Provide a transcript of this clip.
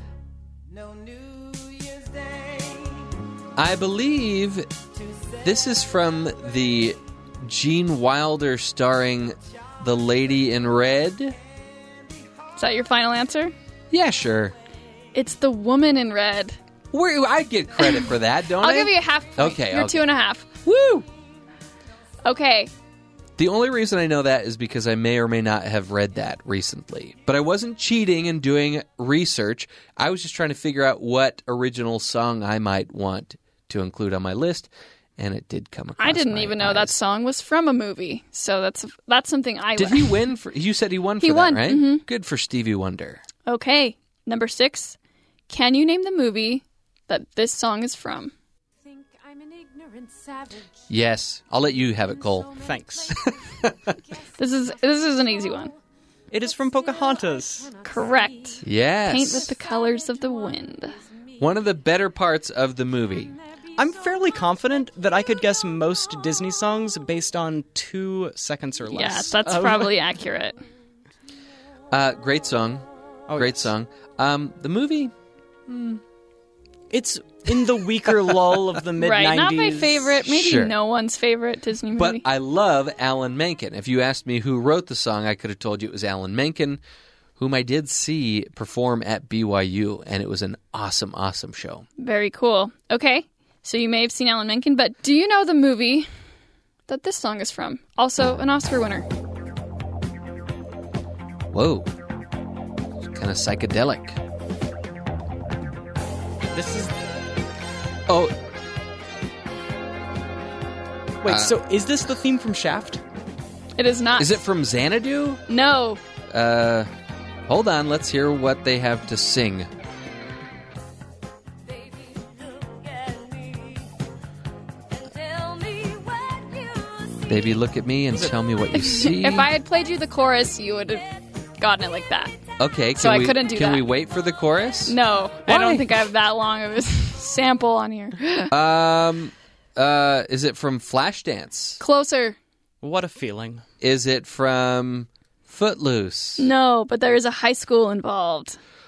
I believe this is from the Gene Wilder starring The Lady in Red. Is that your final answer? Yeah, sure. It's the woman in red. Where I get credit for that, don't I'll I? Will give you a half point. Okay, You're two and a half. Woo! Okay. The only reason I know that is because I may or may not have read that recently. But I wasn't cheating and doing research. I was just trying to figure out what original song I might want to include on my list, and it did come across. I didn't my even know that song was from a movie. So that's that's something I Did learned. he win? For, you said he won for He that, won, right? mhm. Good for Stevie Wonder. Okay. Number six. Can you name the movie that this song is from? Think I'm an ignorant savage. Yes, I'll let you have it, Cole. Thanks. This is this is an easy one. it is from Pocahontas. Correct. Yes, Paint with the colors of the wind. one of the better parts of the movie. I'm fairly confident that I could guess most Disney songs based on two seconds or less. Yeah, that's of- probably accurate. Uh, great song, Oh, great yes. song. Um, the movie, It's in the weaker lull of the mid 90s. Right. Not my favorite. Maybe Sure. no one's favorite Disney movie. But I love Alan Menken. If you asked me who wrote the song, I could have told you it was Alan Menken, whom I did see perform at BYU, and it was an awesome, awesome show. Very cool. Okay. So you may have seen Alan Menken, but do you know the movie that this song is from? Also an Oscar winner. Whoa. It's Kind of psychedelic. This is. Oh, Wait, Uh, so is this the theme from Shaft? It is not. is it from Xanadu? No. Uh, hold on. Let's hear what they have to sing. Baby, look at me and tell me what you see. If I had played you the chorus, you would have gotten it like that. okay, can so I couldn't do Can that. we wait for the chorus? No, I don't think I have that long of a sample on here. Um, uh, is it from Flashdance? Closer. What a feeling. Is it from Footloose? No, but there is a high school involved.